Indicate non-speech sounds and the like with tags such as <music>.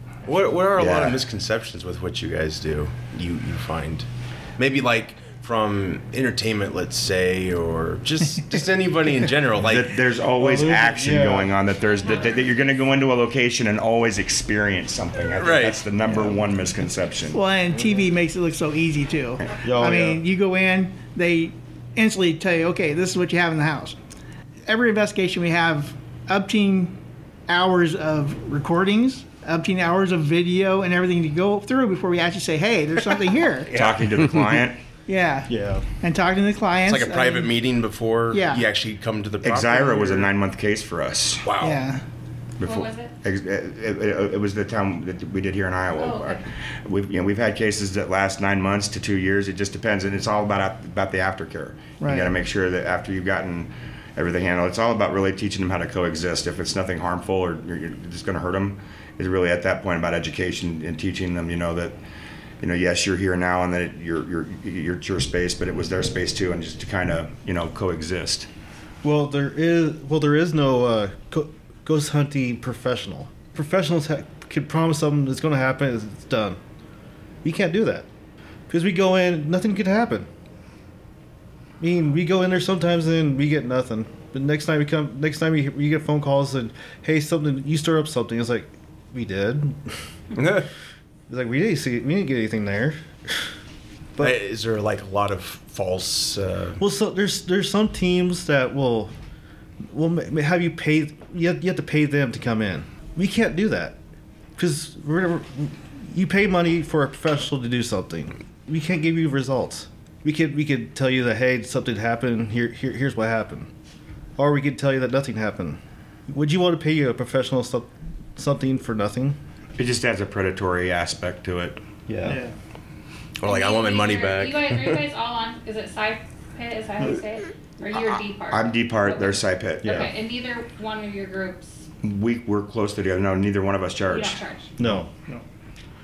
What What are a lot of misconceptions with what you guys do? You you find, maybe like from entertainment, let's say, or just just anybody in general. <laughs> Like that there's always Well, action yeah. going on. That there's that, that you're going to go into a location and always experience something. I think Right. that's the number one misconception. Well, and TV makes it look so easy too. Oh, I mean, yeah. you go in, they instantly tell you, okay, this is what you have in the house. Every investigation we have umpteen hours of recordings, umpteen hours of video, and everything to go through before we actually say, hey, there's something here. <laughs> Talking to the client. <laughs> yeah. Yeah. And talking to the clients. it's like a private mean, meeting before Yeah. you actually come to the property. Exira was a nine month case for us. Wow. Yeah. Before, was it? Ex- It, it- it was the town that we did here in Iowa. Oh, okay. We've you know we've had cases that last nine months to two years. It just depends, and it's all about about the aftercare. Right. You got to make sure that after you've gotten everything handled, it's all about really teaching them how to coexist. If it's nothing harmful or you're, you're just going to hurt them, it's really at that point about education and teaching them. You know that. You know, yes, you're here now, and that it, you're, you're, you're it's your space, but it was their space too, and just to kind of, you know, coexist. Well, there is well there is no uh, go- ghost hunting professional. Professionals ha- can promise something that's going to happen. It's done. We can't do that because we go in, nothing could happen. I mean, we go in there sometimes and we get nothing. But next time we come, next time we, we get phone calls and hey, something you stir up something. It's like we did. <laughs> <laughs> It's like we didn't see, we didn't get anything there. <laughs> But is there like a lot of false? Uh, Well, so there's there's some teams that will will have you pay you have, you have to pay them to come in. We can't do that because we're you pay money for a professional to do something. We can't give you results. We could we could tell you that hey something happened here, here here's what happened, or we could tell you that nothing happened. Would you want to pay you a professional some, something for nothing? It just adds a predatory aspect to it. Yeah. yeah. Or like I want my money You're- back. You guys, are you guys all on? Is it Sci Pit? Is that how you say it? Or you're D part? I'm D part, they're SciPit. Yeah. Okay, and neither one of your groups We we're close to together. No, neither one of us you charge. don't charge. No. No.